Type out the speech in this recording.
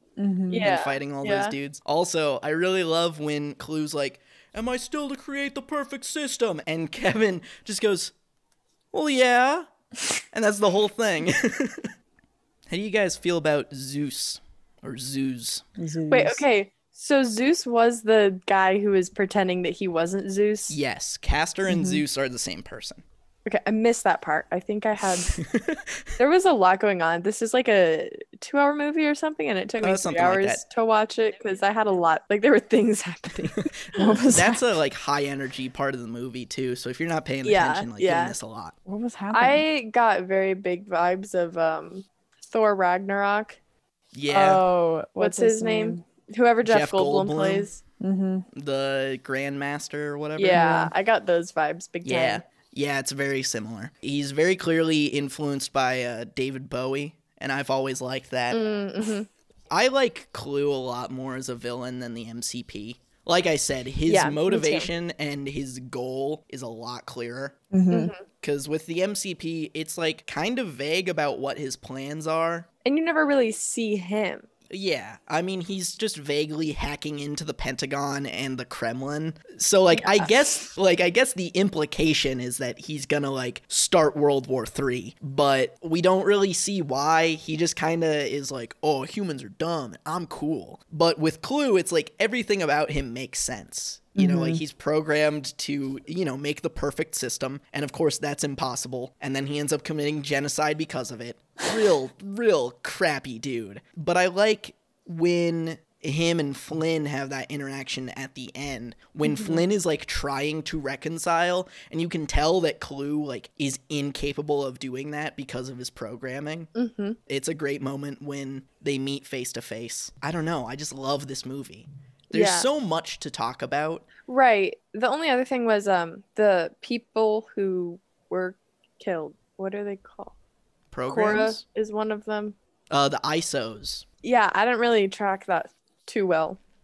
Mm-hmm. Mhm. Yeah. and fighting all yeah. those dudes. Also, I really love when Clue's like, Am I still to create the perfect system? And Kevin just goes, Well, yeah. And that's the whole thing. How do you guys feel about Zeus or Zeus? Zeus. Wait, okay. So Zeus was the guy who was pretending that he wasn't Zeus. Yes, Castor Mm-hmm. and Zeus are the same person. Okay, I missed that part. I think I had there was a lot going on. This is like a two-hour movie or something, and it took Uh, me three something like hours that. to watch it because I had a lot. Like there were things happening. What was, That's a like high energy part of the movie too. So if you're not paying Yeah, attention, like yeah. you miss a lot. what was happening? I got very big vibes of um, Thor Ragnarok. Yeah. Oh, What's his name? Whoever Jeff, Jeff Goldblum, Goldblum. plays. Mm-hmm. the Grandmaster or whatever. Yeah, I got those vibes big time. Yeah. Yeah, it's very similar. He's very clearly influenced by uh, David Bowie, and I've always liked that. Mm-hmm. I like Clue a lot more as a villain than the MCP. Like I said, his Yeah, me too. motivation and his goal is a lot clearer. Mm-hmm. Because with the MCP, it's like kind of vague about what his plans are. And you never really see him. Yeah, I mean, he's just vaguely hacking into the Pentagon and the Kremlin. So, like, I guess, like, I guess the implication is that he's gonna like start World War Three, but we don't really see why. He just kind of is like, "Oh, humans are dumb. and I'm cool." But with Clue, it's like everything about him makes sense. You know, like he's programmed to, you know, make the perfect system. And of course, that's impossible. And then he ends up committing genocide because of it. Real, real crappy dude. But I like when him and Flynn have that interaction at the end when Flynn is like trying to reconcile and you can tell that Clue like is incapable of doing that because of his programming. Mm-hmm. It's a great moment when they meet face to face. I don't know, I just love this movie. There's Yeah. so much to talk about. Right. The only other thing was um the people who were killed. What are they called? Cora Programs? is one of them. Uh the ISOs. Yeah, I didn't really track that too well.